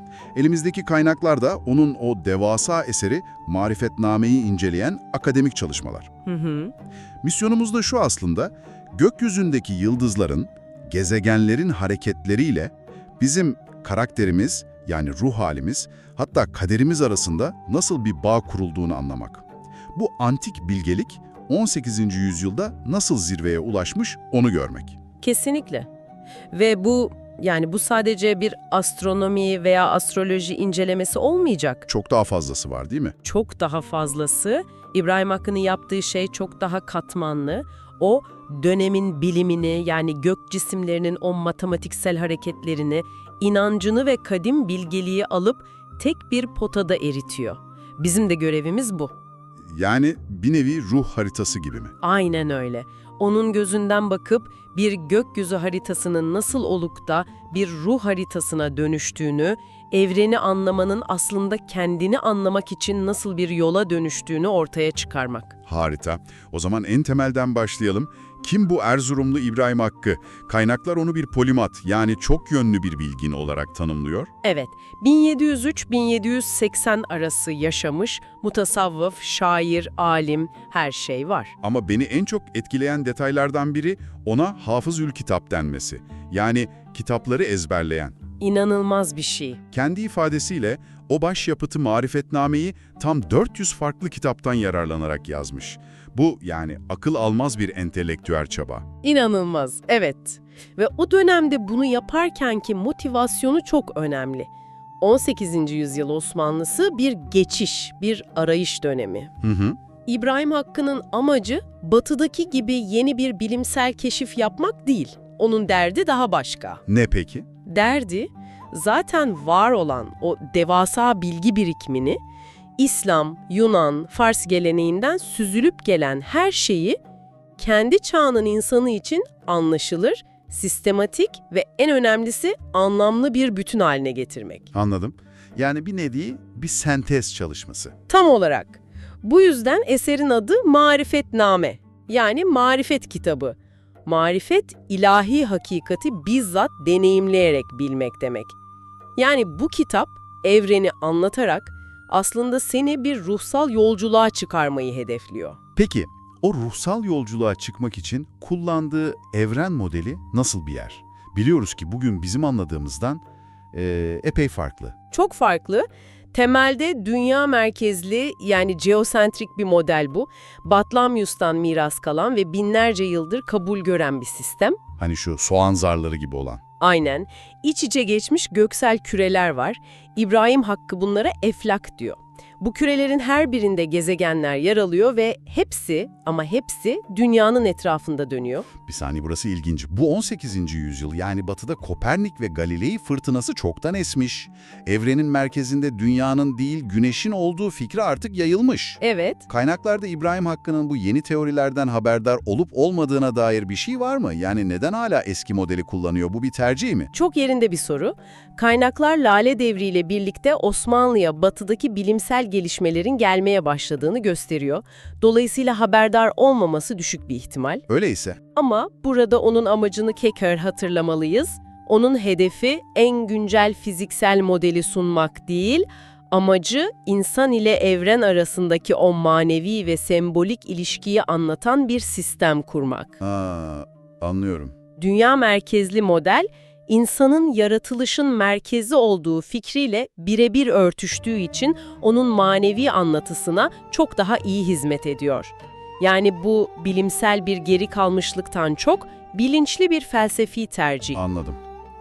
Elimizdeki kaynaklar da onun o devasa eseri Marifetname'yi inceleyen akademik çalışmalar. Hı hı. Misyonumuz da şu aslında, gökyüzündeki yıldızların, gezegenlerin hareketleriyle bizim karakterimiz yani ruh halimiz hatta kaderimiz arasında nasıl bir bağ kurulduğunu anlamak. Bu antik bilgelik 18. yüzyılda nasıl zirveye ulaşmış onu görmek. Kesinlikle. Ve bu yani bu sadece bir astronomi veya astroloji incelemesi olmayacak. Çok daha fazlası var değil mi? Çok daha fazlası. İbrahim Hakkı'nın yaptığı şey çok daha katmanlı. O dönemin bilimini yani gök cisimlerinin o matematiksel hareketlerini, inancını ve kadim bilgeliği alıp tek bir potada eritiyor. Bizim de görevimiz bu. Yani bir nevi ruh haritası gibi mi? Aynen öyle. Onun gözünden bakıp bir gökyüzü haritasının nasıl olup da bir ruh haritasına dönüştüğünü, evreni anlamanın aslında kendini anlamak için nasıl bir yola dönüştüğünü ortaya çıkarmak. Harika. O zaman en temelden başlayalım. Kim bu Erzurumlu İbrahim Hakkı? Kaynaklar onu bir polimat yani çok yönlü bir bilgin olarak tanımlıyor. Evet, 1703-1780 arası yaşamış, mutasavvıf, şair, alim, her şey var. Ama beni en çok etkileyen detaylardan biri ona Hafız-ül Kitap denmesi. Yani kitapları ezberleyen. İnanılmaz bir şey. Kendi ifadesiyle o başyapıtı Marifetname'yi tam 400 farklı kitaptan yararlanarak yazmış. Bu yani akıl almaz bir entelektüel çaba. İnanılmaz, evet. Ve o dönemde bunu yaparkenki motivasyonu çok önemli. 18. yüzyıl Osmanlısı bir geçiş, bir arayış dönemi. Hı hı. İbrahim Hakkı'nın amacı batıdaki gibi yeni bir bilimsel keşif yapmak değil. Onun derdi daha başka. Ne peki? Derdi zaten var olan o devasa bilgi birikimini İslam, Yunan, Fars geleneğinden süzülüp gelen her şeyi kendi çağının insanı için anlaşılır, sistematik ve en önemlisi anlamlı bir bütün haline getirmek. Anladım. Yani bir nevi bir sentez çalışması. Tam olarak. Bu yüzden eserin adı Marifetname yani marifet kitabı. Marifet ilahi hakikati bizzat deneyimleyerek bilmek demek. Yani bu kitap evreni anlatarak aslında seni bir ruhsal yolculuğa çıkarmayı hedefliyor. Peki o ruhsal yolculuğa çıkmak için kullandığı evren modeli nasıl bir yer? Biliyoruz ki bugün bizim anladığımızdan eee, epey farklı. Çok farklı. Temelde dünya merkezli yani geosentrik bir model bu. Batlamyus'tan miras kalan ve binlerce yıldır kabul gören bir sistem. Hani şu soğan zarları gibi olan. Aynen. İç içe geçmiş göksel küreler var. İbrahim Hakkı bunlara eflak diyor. Bu kürelerin her birinde gezegenler yer alıyor ve hepsi ama hepsi dünyanın etrafında dönüyor. Bir saniye burası ilginç. Bu 18. yüzyıl yani batıda Kopernik ve Galilei fırtınası çoktan esmiş. Evrenin merkezinde dünyanın değil güneşin olduğu fikri artık yayılmış. Evet, Kaynaklarda İbrahim Hakkı'nın bu yeni teorilerden haberdar olup olmadığına dair bir şey var mı? Yani neden hala eski modeli kullanıyor? Bu bir tercih mi? çok yerinde bir soru. Kaynaklar Lale Devri ile birlikte Osmanlı'ya batıdaki bilimsel gelişmelerin gelmeye başladığını gösteriyor. Dolayısıyla haberdar olmaması düşük bir ihtimal. Öyleyse Ama burada onun amacını tekrar hatırlamalıyız. Onun hedefi en güncel fiziksel modeli sunmak değil, amacı insan ile evren arasındaki o manevi ve sembolik ilişkiyi anlatan bir sistem kurmak. Aa, anlıyorum. Dünya merkezli model, insanın yaratılışın merkezi olduğu fikriyle birebir örtüştüğü için onun manevi anlatısına çok daha iyi hizmet ediyor. Yani bu bilimsel bir geri kalmışlıktan çok bilinçli bir felsefi tercih. Anladım.